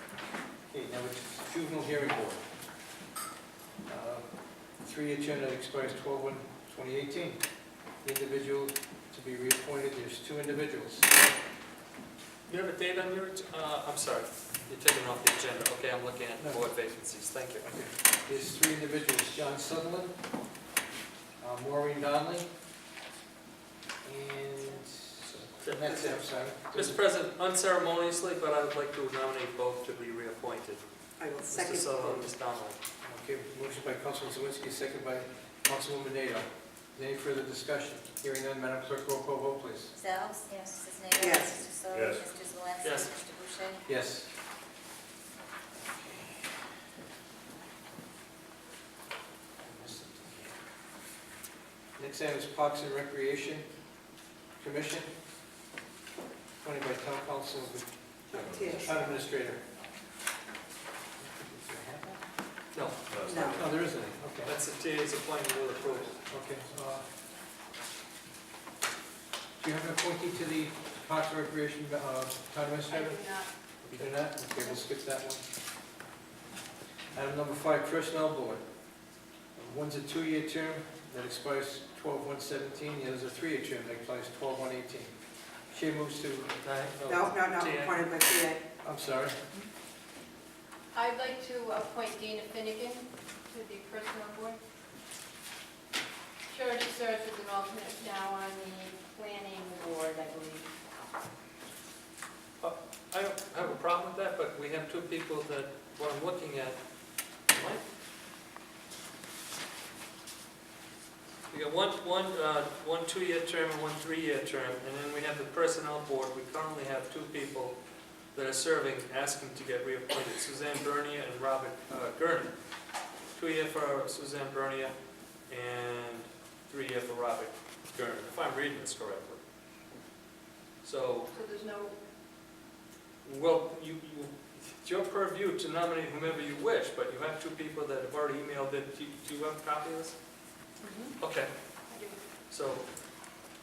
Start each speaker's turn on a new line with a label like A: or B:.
A: Okay, now it's juvenile hearing board. Uh, Three-year term that expires 12/1/2018. The individual to be reappointed, there's two individuals.
B: You have a date on your, uh, I'm sorry, you're taking it off the agenda. Okay, I'm looking at board vacancies, thank you.
A: There's three individuals, John Sutherland, uh, Maureen Donnelly, and that's it, I'm sorry.
B: Mr. President, unceremoniously, but I would like to nominate both to be reappointed.
C: I will
B: Mr.
C: second.
B: Sutherland, Ms. Donnelly.
A: Okay, motion by Councilman Zawinski, second by Councilwoman Nato. Any further discussion? Hearing none, Madam Clerk, roll call vote, please.
D: Mrs. Alves? Yes. Mrs. Nato?
C: Yes.
D: Mr. Soli?
E: Yes.
D: Mr. Zalinski?
B: Yes.
D: Mr. Boucher?
A: Yes. Next item is Parks and Recreation Commission, appointed by Town Council,
C: Yes.
A: Town Administrator.
B: No,
C: No.
A: No, Oh, there isn't any, okay.
B: that's the TA's appointment with approval.
A: Okay, uh, do you have an appointee to the Parks and Recreation, uh, Town
C: I do
A: Administrator?
C: not.
A: You do not? Okay, we'll skip that one. Item number five, Personnel Board. One's a two-year term that expires twelve one seventeen, the other's a three-year term that expires twelve one eighteen. Chair moves to,
C: No, no, no,
B: TA.
C: appointed by TA.
A: I'm sorry,
F: I'd like to appoint Dana Finnegan to the Personnel Board. She already serves as an alternate now on the Planning Board, I believe.
B: I don't have a problem with that, but we have two people that, what I'm looking at, Mike? We got one, one, uh, one two-year term and one three-year term, and then we have the Personnel Board. We currently have two people that are serving, asking to get reappointed, Suzanne Bernier and Robert uh, Gurney. Two-year for Suzanne Bernier and three-year for Robert Gurney, if I'm reading this correctly. So
F: So there's no,
B: well, you, you, it's your purview to nominate whomever you wish, but you have two people that have already emailed it. Do you- do you have a copy of this?
F: Mm-hmm.
B: Okay,
F: I do
B: so,